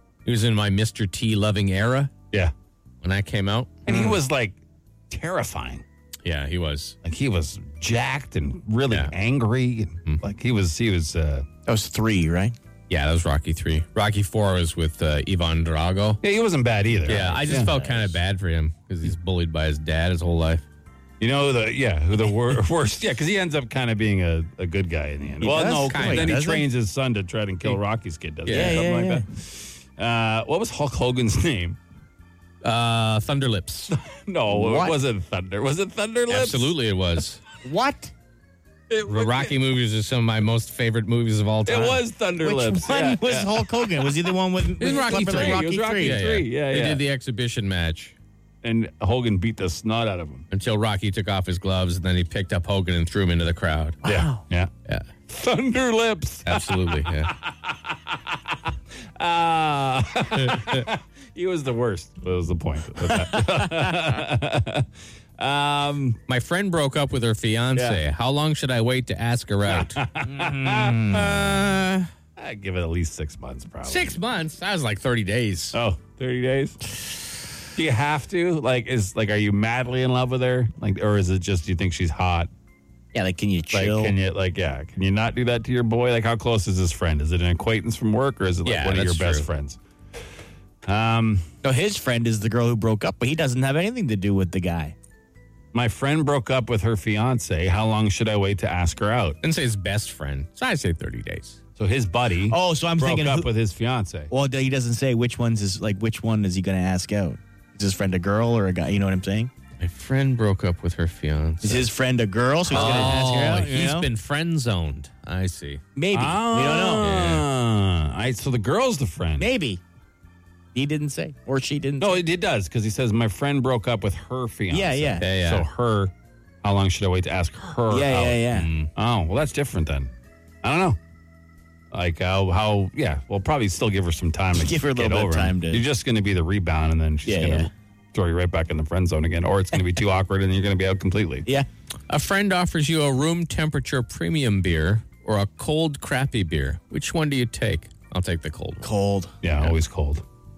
He was in my Mr. T loving era Yeah. when I came out. And he was like terrifying. Yeah, he was. Like he was jacked and really Yeah. Hmm. angry. And, Like he was, he was, uh, That was three, right? Yeah, that was Rocky three. Rocky four was with uh, Ivan Drago. yeah, he wasn't bad either. Yeah, I just felt kind of bad for him because he's bullied by his dad his whole life. You know, the, yeah, who the wor- worst. Yeah, because he ends up kind of being a, a good guy in the end. well, does no, 'cause kinda, then he doesn't he? trains his son to try and kill Rocky's kid, doesn't Yeah, he? yeah, Something like that. Uh, what was Hulk Hogan's name? Uh, Thunderlips. No, What? it wasn't Thunder. Was it Thunderlips? Absolutely, it was. What? It, The Rocky movies are some of my most favorite movies of all It time. was Thunderlips. Which one was Hulk Hogan? Was he the one with, with It was Rocky Clubber Lang? III. It Rocky was Rocky III. III. yeah, They yeah. did the exhibition match And Hogan beat the snot out of him. until Rocky took off his gloves and then he picked up Hogan and threw him into the crowd. Yeah. Yeah. Yeah, Thunderlips. absolutely. Yeah. Ah. he was the worst. That was the point. of that. um, My friend broke up with her fiance. Yeah. How long should I wait to ask her out? Mm, uh, I'd give it at least six months, probably. six months. That was like 30 days. Oh, 30 days? Do you have to? Like, is like, are you madly in love with her? Like, or is it just do you think she's hot? Yeah, like can you Like, chill? can you like, yeah, can you not do that to your boy? Like, how close is this friend? Is it an acquaintance from work, or is it like Yeah, one of your that's best true. friends? Um, no, his friend is the girl who broke up, but he doesn't have anything to do with the guy. my friend broke up with her fiance. How long should I wait to ask her out? Didn't say his best friend. So I say 30 days. So his buddy. Oh, so I'm broke thinking up who- with his fiance. Well, he doesn't say which one's his like which one is he going to ask out? Is his friend a girl or a guy? You know what I'm saying? My friend broke up with her fiance. Is his friend a girl? So he's going to ask her Oh, out. you he's know? been friend zoned. I see. maybe we don't know. Ah, I, so the girl's the friend. Maybe He didn't say, or she didn't. No, it, it does because he says my friend broke up with her fiance. Yeah, yeah. Yeah, yeah. So her, how long should I wait to ask her? Yeah, out? yeah, yeah. Oh, well, that's different then. I don't know. Like how how yeah, we'll probably still give her some time. To Give her a get little bit of over it. time to- You're just going to be the rebound, and then she's Yeah, going to yeah. throw you right back in the friend zone again, or it's going to be too awkward, and you're going to be out completely. Yeah. A friend offers you a room temperature premium beer or a cold crappy beer. Which one do you take? I'll take the cold one. Cold. Yeah, always cold.